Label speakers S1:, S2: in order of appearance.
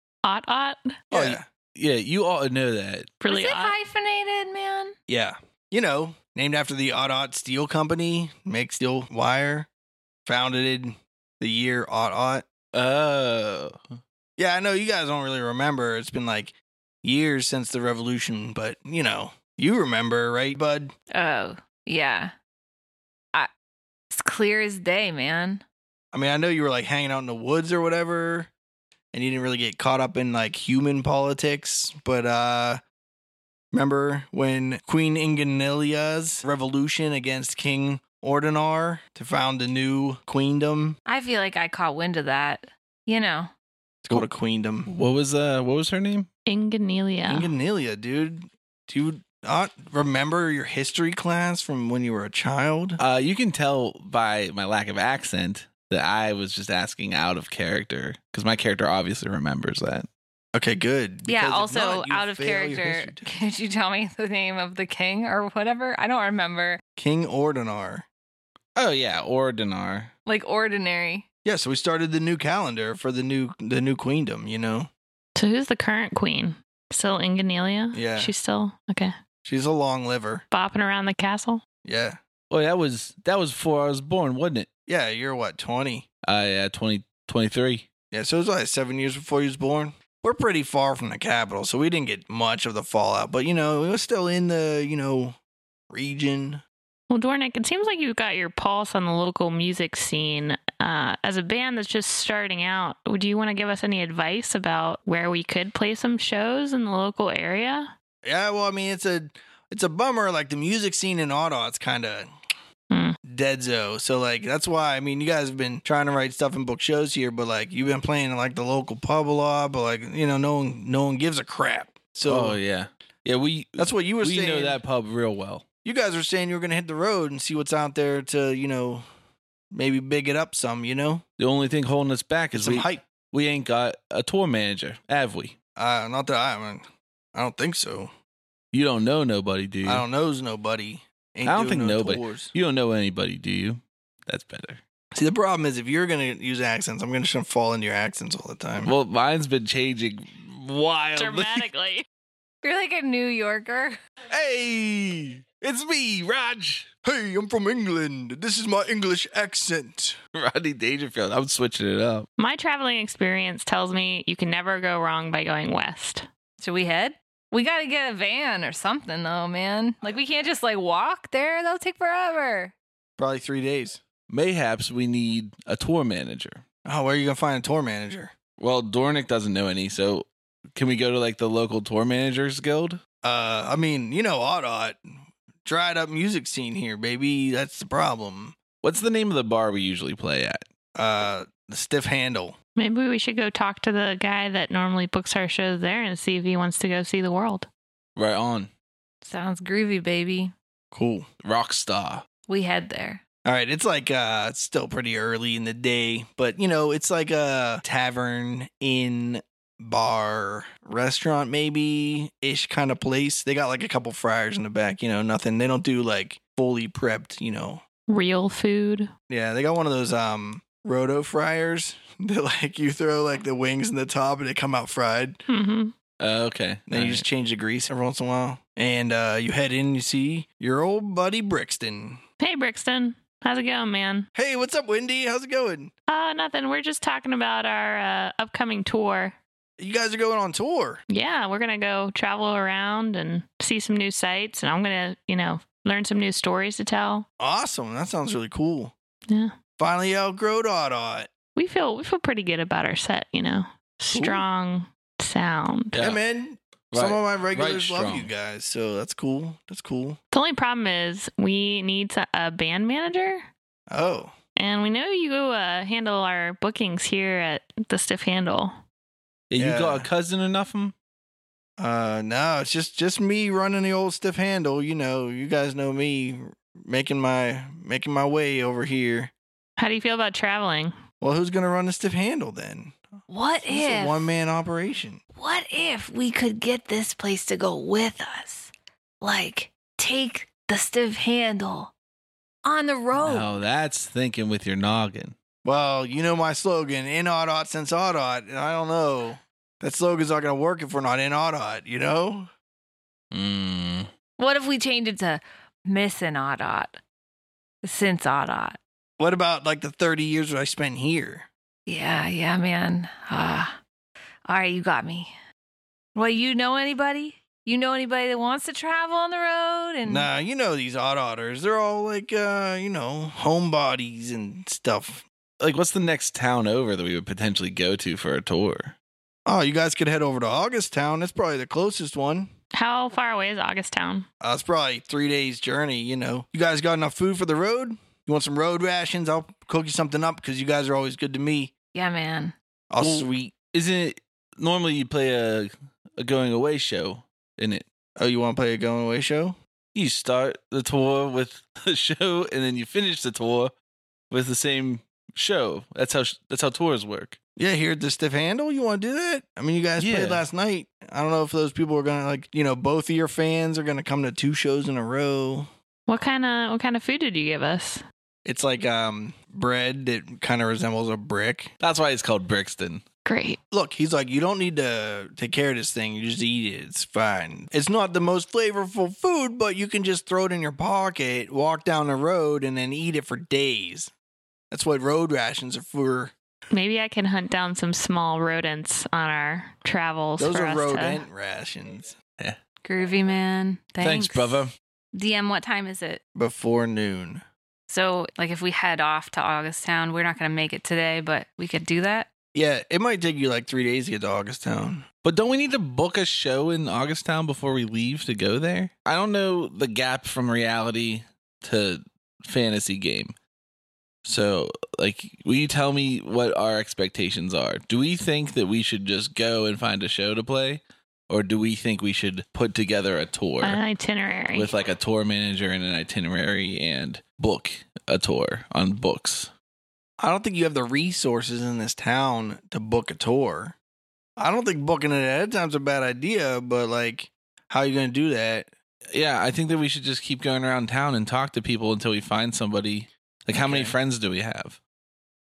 S1: Ot Ot?
S2: Oh,
S3: yeah.
S2: you- Yeah, you ought to know that.
S1: Really
S4: Is it
S1: odd.
S4: hyphenated, man?
S3: Yeah. You know, named after the Odd Odd Steel Company, make steel wire, founded in the year Odd Odd.
S2: Oh,
S3: Yeah, I know you guys don't really remember. It's been like years since the revolution, but you know, you remember, right, bud?
S4: Oh, yeah. I, it's clear as day, man.
S3: I mean, I know you were like hanging out in the woods or whatever, and you didn't really get caught up in like human politics, but uh remember when Queen Inganilia's revolution against King Ordinar to found a new queendom?
S4: I feel like I caught wind of that. You know,
S3: It's called a queendom.
S2: what was uh, what was her name?
S1: Inganilia.
S3: Ingenilia, dude. Do you not remember your history class from when you were a child?
S2: Uh, you can tell by my lack of accent that I was just asking out of character because my character obviously remembers that.
S3: Okay, good.
S4: yeah.
S3: Because if
S4: Also,
S3: not, you
S4: out of
S3: fail your
S4: character,
S3: history test.
S4: could you tell me the name of the king or whatever? I don't remember.
S3: King Ordinar.
S2: Oh yeah, or Dinar.
S4: Like ordinary.
S3: Yeah, so we started the new calendar for the new the new queendom. You know,
S1: So who's the current queen? Still Inganilia?
S3: Yeah.
S1: She's still okay.
S3: she's a long liver.
S1: Bopping around the castle.
S3: Yeah,
S2: Oh, that was that was before I was born, wasn't it?
S3: yeah. You're what twenty?
S2: Uh, yeah, twenty twenty three.
S3: Yeah, so it was like seven years before he was born. We're pretty far from the capital, so we didn't get much of the fallout. But you know, we were still in the you know region.
S1: Well, Dornick, it seems like you've got your pulse on the local music scene. Uh, as a band that's just starting out, would you want to give us any advice about where we could play some shows in the local area?
S3: Yeah, well, I mean, it's a it's a bummer. Like the music scene in Ottawa's kind of
S1: Hmm.
S3: deadzo. So like that's why I mean, you guys have been trying to write stuff and book shows here, but like you've been playing in like the local pub a lot, but like you know, no one no one gives a crap. So
S2: oh yeah, yeah. We
S3: that's what you were
S2: we
S3: saying.
S2: know that pub real well.
S3: You guys were saying you were gonna hit the road and see what's out there to you know maybe big it up some. You know,
S2: The only thing holding us back is
S3: some
S2: we
S3: hype.
S2: we ain't got a tour manager, have we?
S3: Uh, not that I, I mean, I don't think so.
S2: You don't know nobody, do you?
S3: I don't knows nobody. Ain't
S2: I don't
S3: doing
S2: think
S3: no
S2: nobody-
S3: tours.
S2: You don't know anybody, do you? That's better.
S3: See, the problem is if you're going to use accents, I'm going to just gonna fall into your accents all the time.
S2: Well, mine's been changing wildly.
S1: Dramatically.
S4: You're like a New Yorker.
S2: Hey, it's me, Raj.
S3: hey, I'm from England. This is my English accent.
S2: Rodney Dangerfield. I'm switching it up.
S1: My traveling experience tells me you can never go wrong by going west.
S4: Should we head? We got to get a van or something, though, man. Like, we can't just like walk there. That'll take forever.
S3: Probably three days.
S2: Mayhaps we need a tour manager.
S3: Oh, where are you going to find a tour manager?
S2: Well, Dornick doesn't know any, so can we go to like the local tour managers guild?
S3: Uh, I mean, you know, Oddot, dried up music scene here, baby. That's the problem.
S2: What's the name of the bar we usually play at?
S3: Uh, the stiff handle.
S1: Maybe we should go talk to the guy that normally books our shows there and see if he wants to go see the world.
S2: Right on.
S4: Sounds groovy, baby.
S3: Cool.
S2: Rockstar.
S4: We head there.
S3: All right, it's like uh it's still pretty early in the day, but you know, it's like a tavern inn bar restaurant maybe ish kind of place. They got like a couple fryers in the back, you know, nothing. They don't do like fully prepped, you know.
S1: Real food.
S3: Yeah, they got one of those um roto fryers that like you throw like the wings in the top and they come out fried.
S1: hmm
S2: Uh, okay.
S3: Then you
S2: Alright.
S3: just change the grease every once in a while. And uh, you head in, you see your old buddy Brixton.
S1: Hey, Brixton. How's it going, man?
S3: Hey, what's up, Wendy? How's it going?
S1: Oh, nothing. We're just talking about our uh, upcoming tour.
S3: You guys are going on tour.
S1: Yeah, we're going to go travel around and see some new sights, and I'm going to, you know, learn some new stories to tell.
S3: Awesome. That sounds really cool.
S1: Yeah.
S3: Finally outgrow Dot Dot.
S1: We feel we feel pretty good about our set, you know. Strong sound.
S3: Yeah,
S2: Yeah.
S3: man.
S2: Right.
S3: Some of my regulars
S2: Right
S3: love
S2: strong.
S3: you guys, so that's cool. That's cool.
S1: The only problem is we need to- a band manager.
S3: Oh,
S1: And we know you uh, handle our bookings here at the Stiff Handle.
S2: Yeah, You got
S3: Yeah.
S2: a cousin enough them?
S3: uh, no, it's just just me running the old stiff handle. You know, you guys know me making my making my way over here.
S1: How do you feel about traveling?
S3: Well, who's gonna run the stiff handle then?
S4: What
S3: It's
S4: if?
S3: a one man operation.
S4: what if we could get this place to go with us? Like, take the stiff handle on the road.
S2: No, that's thinking with your noggin.
S3: Well, you know my slogan, in Audot since Audot, and I don't know. That slogan's not gonna work if we're not in Audot, you know?
S2: Mm.
S4: What if we change it to missing Oddot? Since Oddot.
S3: What about like the thirty years that I spent here?
S4: Yeah, yeah, man. Ah. all right, you got me. Well, you know anybody? You know anybody that wants to travel on the road? And
S3: Nah, you know these Audotters. They're all like uh, you know, homebodies and stuff.
S2: Like, what's the next town over that we would potentially go to for a tour?
S3: Oh, you guys could head over to Augusttown. That's probably the closest one.
S1: How far away is Augusttown?
S3: Uh, it's probably three days journey, you know. You guys got enough food for the road? You want some road rations? I'll cook you something up because you guys are always good to me.
S4: yeah, man.
S3: Oh,
S2: Well-
S3: sweet.
S2: Isn't it normally you play a, a going away show in it?
S3: Oh, you want to play a going away show?
S2: You start the tour with a show and then you finish the tour with the same show. That's how sh- that's how tours work.
S3: Yeah, here at the stiff handle, you want to do that? I mean, you guys
S2: Yeah.
S3: played last night. I don't know if those people are gonna like, you know, both of your fans are gonna come to two shows in a row.
S1: What kind of what kind of food did you give us?
S3: It's like um bread that kind of resembles a brick.
S2: That's why it's called Brixton.
S1: Great.
S3: Look, he's like, you don't need to take care of this thing. You just eat it. It's fine. It's not the most flavorful food, but you can just throw it in your pocket, walk down the road, and then eat it for days. That's what road rations are for.
S1: Maybe I can hunt down some small rodents on our travels.
S3: Those
S1: for
S3: are
S1: us
S3: rodent rations.
S4: Groovy, man. Thanks.
S2: Thanks, brother.
S4: DM, what time is it?
S3: Before noon.
S4: So, like, if we head off to Augusttown, we're not going to make it today, but we could do that.
S3: Yeah, it might take you like three days to get to Augusttown.
S2: But don't we need to book a show in Augusttown before we leave to go there? I don't know the gap from reality to fantasy game. So, like, will you tell me what our expectations are? Do we think that we should just go and find a show to play? Or do we think we should put together a tour
S1: To an itinerary.
S2: with like a tour manager and an itinerary and book a tour on books?
S3: I don't think you have the resources in this town to book a tour. I don't think booking it ahead of time's a bad idea, but like, how are you going to do that?
S2: Yeah, I think that we should just keep going around town and talk to people until we find somebody. Like, how many
S3: Okay.
S2: friends do we have?